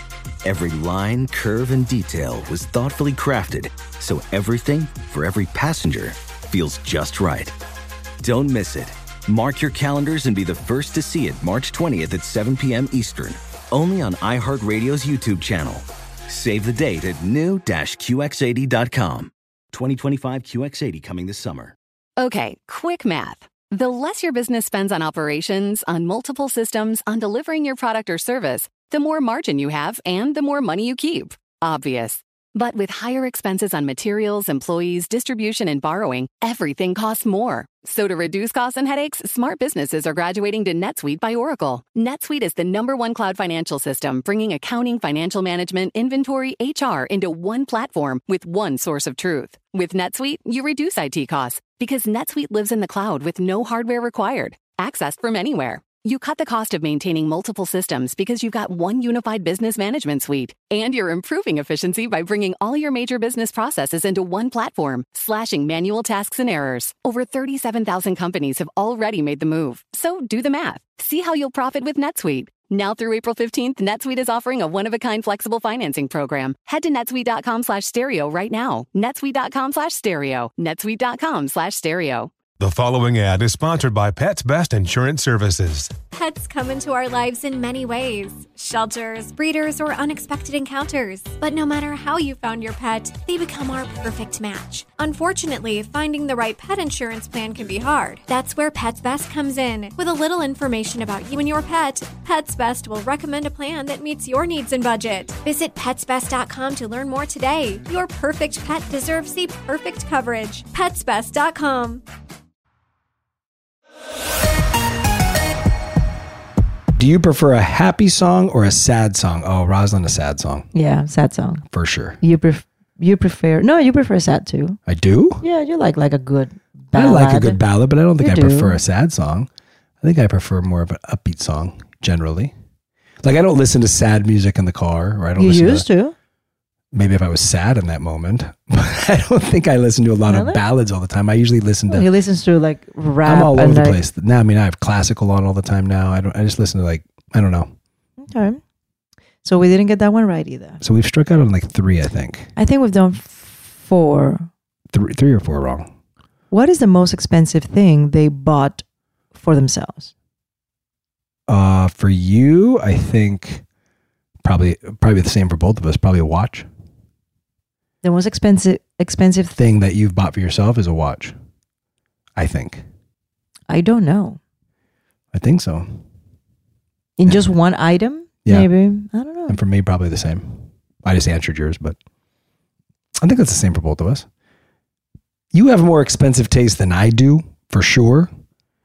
Every line, curve, and detail was thoughtfully crafted so everything for every passenger feels just right. Don't miss it. Mark your calendars and be the first to see it March 20th at 7 p.m. Eastern, only on iHeartRadio's YouTube channel. Save the date at new-QX80.com. 2025 QX80 coming this summer. Okay, quick math. The less your business spends on operations, on multiple systems, on delivering your product or service, the more margin you have and the more money you keep. Obvious. But with higher expenses on materials, employees, distribution, and borrowing, everything costs more. So to reduce costs and headaches, smart businesses are graduating to NetSuite by Oracle. NetSuite is the number one cloud financial system, bringing accounting, financial management, inventory, HR into one platform with one source of truth. With NetSuite, you reduce IT costs because NetSuite lives in the cloud with no hardware required, accessed from anywhere. You cut the cost of maintaining multiple systems because you've got one unified business management suite, and you're improving efficiency by bringing all your major business processes into one platform, slashing manual tasks and errors. Over 37,000 companies have already made the move. So do the math. See how you'll profit with NetSuite. Now through April 15th, NetSuite is offering a one-of-a-kind flexible financing program. Head to netsuite.com slash stereo right now. netsuite.com slash stereo. netsuite.com slash stereo. The following ad is sponsored by Pets Best Insurance Services. Pets come into our lives in many ways shelters, breeders, or unexpected encounters. But no matter how you found your pet, they become our perfect match. Unfortunately, finding the right pet insurance plan can be hard. That's where Pets Best comes in. With a little information about you and your pet, Pets Best will recommend a plan that meets your needs and budget. Visit petsbest.com to learn more today. Your perfect pet deserves the perfect coverage. Petsbest.com. Do you prefer a happy song or a sad song? Oh, Rosalind, a sad song Yeah, sad song. for sure. You pref- you prefer no, you prefer sad too. I do. Yeah, you like like a good I ballad. like a good ballad, but I don't think You I do. prefer a sad song. I think I prefer more of an upbeat song generally. Like I don't listen to sad music in the car, or I don't. You listen used to. Maybe if I was sad in that moment, but I don't think I listen to a lot Really? of ballads all the time. I usually listen to. He listens to like rap. I'm all over and the like- place now. I mean, I have classical on all the time now. I don't. I just listen to like I don't know. Okay. So we didn't get that one right either. So we've struck out on like three, I think, I think we've done f- four. three, three or four wrong. What is the most expensive thing they bought for themselves? Uh, for you, I think probably probably the same for both of us. Probably a watch The most expensive expensive thing. thing that you've bought for yourself is a watch. I think. I don't know. I think so. In just one item? Yeah. Maybe. I don't know. And for me, probably the same. I just answered yours, but I think that's the same for both of us. You have more expensive taste than I do, for sure.